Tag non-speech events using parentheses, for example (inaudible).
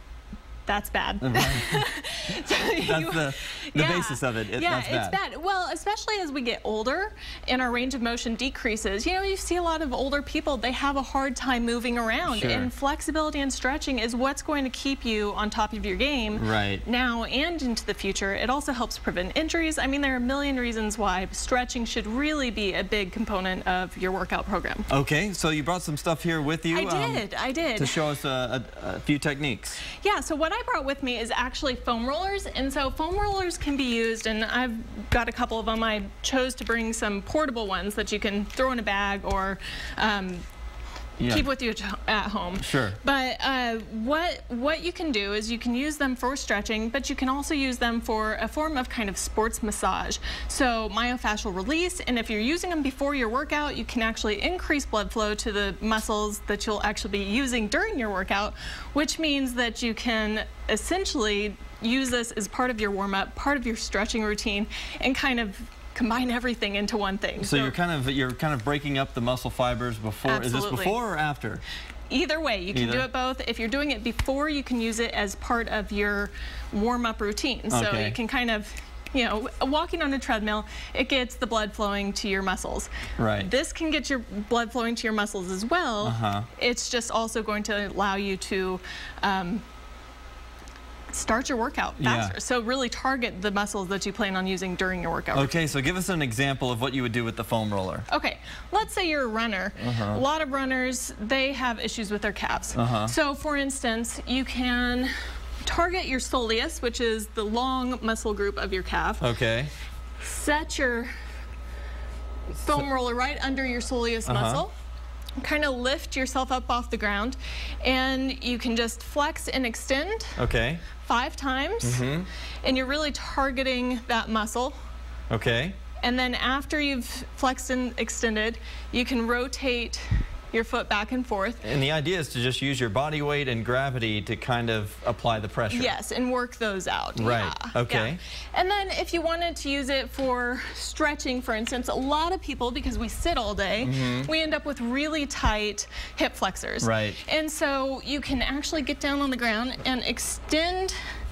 that's bad. (laughs) So that's you, the, the yeah, basis of it. it yeah, bad. it's bad. Well, especially as we get older and our range of motion decreases. You know, you see a lot of older people, they have a hard time moving around. Sure. And flexibility and stretching is what's going to keep you on top of your game right. now and into the future. It also helps prevent injuries. I mean, there are a million reasons why stretching should really be a big component of your workout program. Okay, so you brought some stuff here with you. I did, um, I did. To show us a, a, a few techniques. Yeah, so what I brought with me is actually foam rollers. And so foam rollers can be used, and I've got a couple of them. I chose to bring some portable ones that you can throw in a bag or um, yeah. keep with you at home. Sure. But uh, what what you can do is you can use them for stretching, but you can also use them for a form of kind of sports massage. So myofascial release, and if you're using them before your workout, you can actually increase blood flow to the muscles that you'll actually be using during your workout, which means that you can essentially use this as part of your warm-up, part of your stretching routine, and kind of combine everything into one thing. So, so, you're kind of you're kind of breaking up the muscle fibers before. Absolutely. Is this before or after? Either way, you can Either. do it both. If you're doing it before, you can use it as part of your warm-up routine. So okay. you can kind of you know, walking on a treadmill, it gets the blood flowing to your muscles. Right. This can get your blood flowing to your muscles as well. Uh -huh. It's just also going to allow you to um, start your workout faster. Yeah. So really target the muscles that you plan on using during your workout. Okay, so give us an example of what you would do with the foam roller. Okay, let's say you're a runner. Uh -huh. A lot of runners, they have issues with their calves. Uh -huh. So for instance, you can target your soleus, which is the long muscle group of your calf. Okay. Set your foam roller right under your soleus uh -huh. muscle kind of lift yourself up off the ground and you can just flex and extend okay. five times mm -hmm. and you're really targeting that muscle. Okay. And then after you've flexed and extended you can rotate your foot back and forth. And the idea is to just use your body weight and gravity to kind of apply the pressure. Yes, and work those out. Right, yeah, okay. Yeah. And then if you wanted to use it for stretching, for instance, a lot of people, because we sit all day, mm -hmm. we end up with really tight hip flexors. Right. And so you can actually get down on the ground and extend